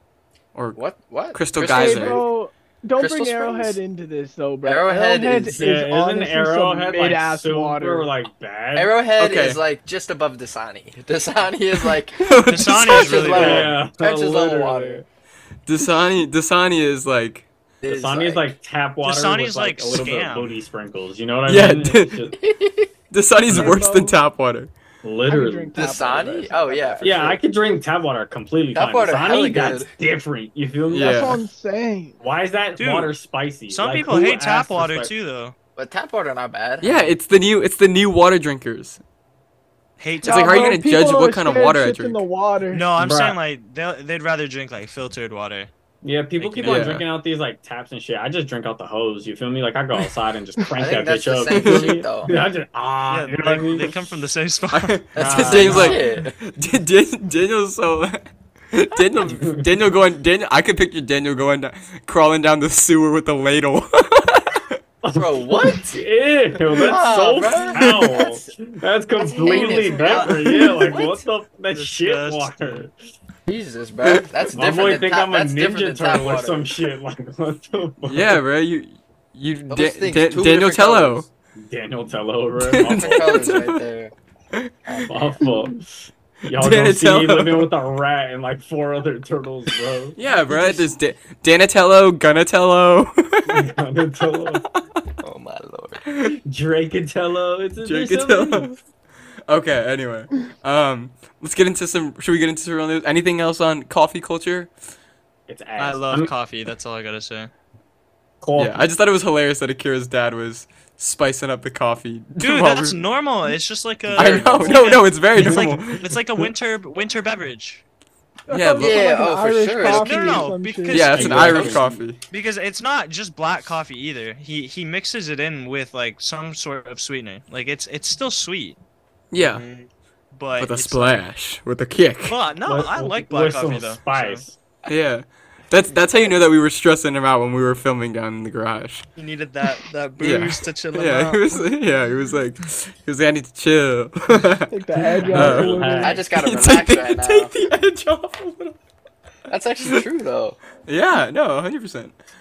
or What? What? Crystal Hey, Geyser. bro, don't Crystal bring Springs? Arrowhead into this though, bro. Arrowhead is- is, Yeah, isn't honestly some Arrowhead like mid-ass super water. like bad? Arrowhead Okay. is like just above Dasani. Dasani is like Dasani is Just really like- bad. yeah, trench is level literally. water. Dasani Dasani is like Is Dasani is like tap water Dasani with is, like, like, a little bit scam. of booty sprinkles. You know what I Yeah, mean? dude. It's just- Dasani's Hey, worse bro. than tap water. I could literally. drink tap water, bro. Dasani? Oh yeah. for yeah, sure. I could drink tap water completely Tap fine. water, hella Dasani, that's good. different. You feel me? Yeah. That's what I'm saying. Why is that Dude, water spicy? Some Like, people who hate tap asked for water spice- too, though. But tap water not bad. Yeah, it's the new it's the new water drinkers. Hate It's like, Nah, how are you bro, gonna people judge what always kind of saying water I shit's drink? In the water. No, I'm Bruh. saying like they they'd rather drink like filtered water. Yeah, people Like, keep yeah. on drinking out these like taps and shit. I just drink out the hose. You feel me? Like I go outside and just crank think that that's bitch the up. same you feel shit, me? though. Yeah, I just ah. yeah, you know they, what I mean? they come from the same spot. That's Nah, what James nah. like. Dan- Daniel's so. Daniel, Daniel going. Daniel, I could picture Daniel going, down, crawling down the sewer with a ladle. Bro, what? Ew, that's Ah, so bro. foul. That's- That's completely heinous, bro. different. Yeah, like what the that Disgust. shit water. Jesus, bro. That's My different. boy than think tap- I'm a that's different ninja than tap turtle or water. some shit. Like what the fuck? Yeah, bro. You, you, Those da- things, Da- two Daniel different Tello. Daniel Tello, bro. My Different fault. colors right there. My fault. Y'all Daniel don't see me Tello. living with a rat and like four other turtles, bro. Yeah, bro. There's da- Danatello, Gunatello, Daniel Tello, Oh my lord. Dracatello. It's a Jacatello. Okay. Anyway, um, let's get into some. Should we get into some real news? Anything else on coffee culture? It's ass. I I'm love coffee. That's all I gotta say. coffee. Yeah, I just thought it was hilarious that Akira's dad was spicing up the coffee. Dude, while that's we- normal. It's just like a. I know. No, no, it's very It's normal. like it's like a winter winter beverage yeah, but- Yeah, Like oh, an for Irish sure. It's- coffee No, or no, some because- shit. yeah, it's an Yeah. Irish coffee. because it's not just black coffee either. He he mixes it in with like some sort of sweetener. Like it's it's still sweet, Yeah, Mm. but with a it's- splash, with a kick. Well, no, Oh, With- I like black with coffee some though. Spice. so Yeah, that's that's how you know that we were stressing him out when we were filming down in the garage. he needed that that Yeah. booze to chill him Yeah, out. he was. Yeah, he was like, he was like, I need to chill. Take the edge No. off. a little bit. I just gotta take, relax the- right now. take the edge off a little. That's actually true though. Yeah, no, hundred percent.